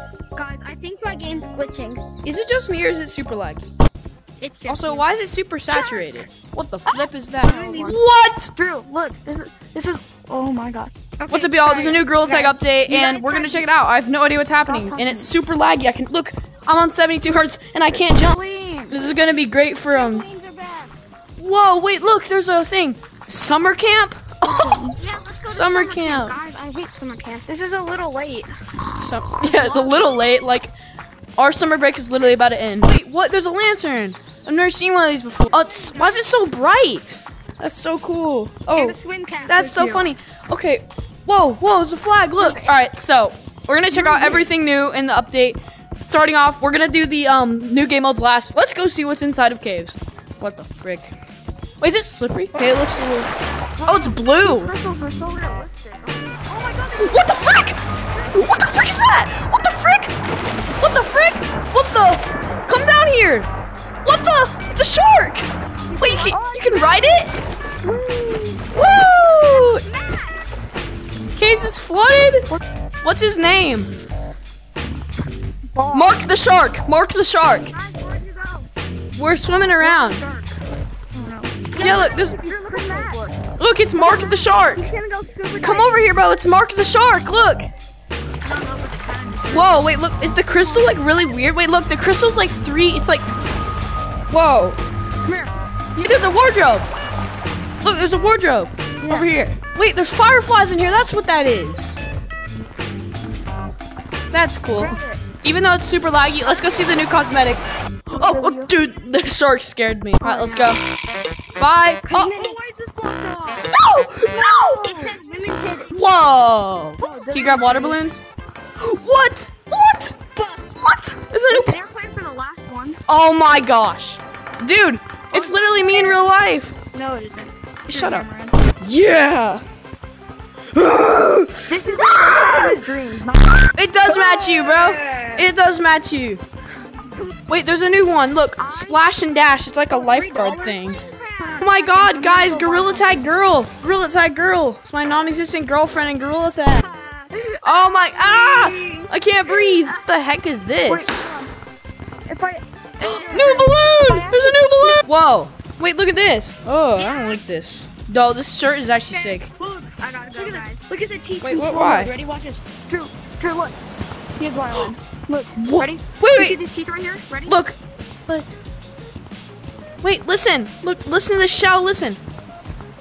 Guys, I think my game's glitching. Is it just me or is it super laggy? It's just Also, why is it super saturated? What the flip is that? What? Drew, look, this is this is oh my god. Okay, What's up, y'all? There's a new Gorilla Tag update, and we're gonna check it out. I have no idea what's happening, and it's super laggy. I can look. I'm on 72 hertz, and I can't jump. This is gonna be great for um. Cleans are bad. Whoa, wait, look, there's a thing. Summer camp. Yeah, let's go to Summer camp. Guys, I hate summer camp. This is a little late. So, yeah, a little late. Like, our summer break is literally about to end. Wait, what? There's a lantern. I've never seen one of these before. Oh, it's, why is it so bright? That's so cool. Oh, And a swim cap that's so you. funny. Okay, whoa, whoa, there's a flag. Look. All right, so we're gonna check out everything new in the update. Starting off, we're gonna do the um new game modes last. Let's go see what's inside of caves. What the frick? Wait, is it slippery? Okay, it looks a little. Oh, it's blue. So. Oh god. What the frick? What the frick is that? What the frick? What the frick? What's the? Come down here. What the? It's a shark. Wait, you can, you can ride it? Woo! Caves is flooded. What's his name? Mark the shark. Mark the shark. We're swimming around. Yeah, look, there's, look, it's Mark the shark. Come over here, bro. It's Mark the shark. Look. Whoa, wait, look. Is the crystal like really weird? Wait, look. The crystal's like three. It's like. Whoa. Come here. Hey, There's a wardrobe. Look, there's a wardrobe over here. Wait, there's fireflies in here. That's what that is. That's cool. Even though it's super laggy, let's go see the new cosmetics. Oh, oh, dude, the shark scared me. All right, let's go. Bye. Oh, Why is this blocked off? no, no. It says limited. Whoa! Oh, Can you grab water balloons? What? What? What? Is it An airplane for the last one. Oh my gosh. Dude, it's oh, literally me in real life. No, it isn't. Shut up. Yeah. This is It does match you, bro. It does match you. Wait, there's a new one. Look, Splash and Dash. It's like a lifeguard thing. Oh my god, guys, Gorilla Tag Girl. Gorilla Tag Girl. It's my non-existent girlfriend in Gorilla Tag. Oh my, ah! I can't breathe. What the heck is this? if I New balloon! There's a new balloon! Whoa. Wait, look at this. Oh, I don't like this. No, this shirt is actually sick. look, I gotta go, look at this. Look at the teeth. Wait, what- why? Ready? Watch this. Drew, Drew, look. Here's I won. Look. Wha- Ready? Wait, You see wait. these teeth right here? Ready? Look. What? Wait, listen. Look, listen to the shell. Listen.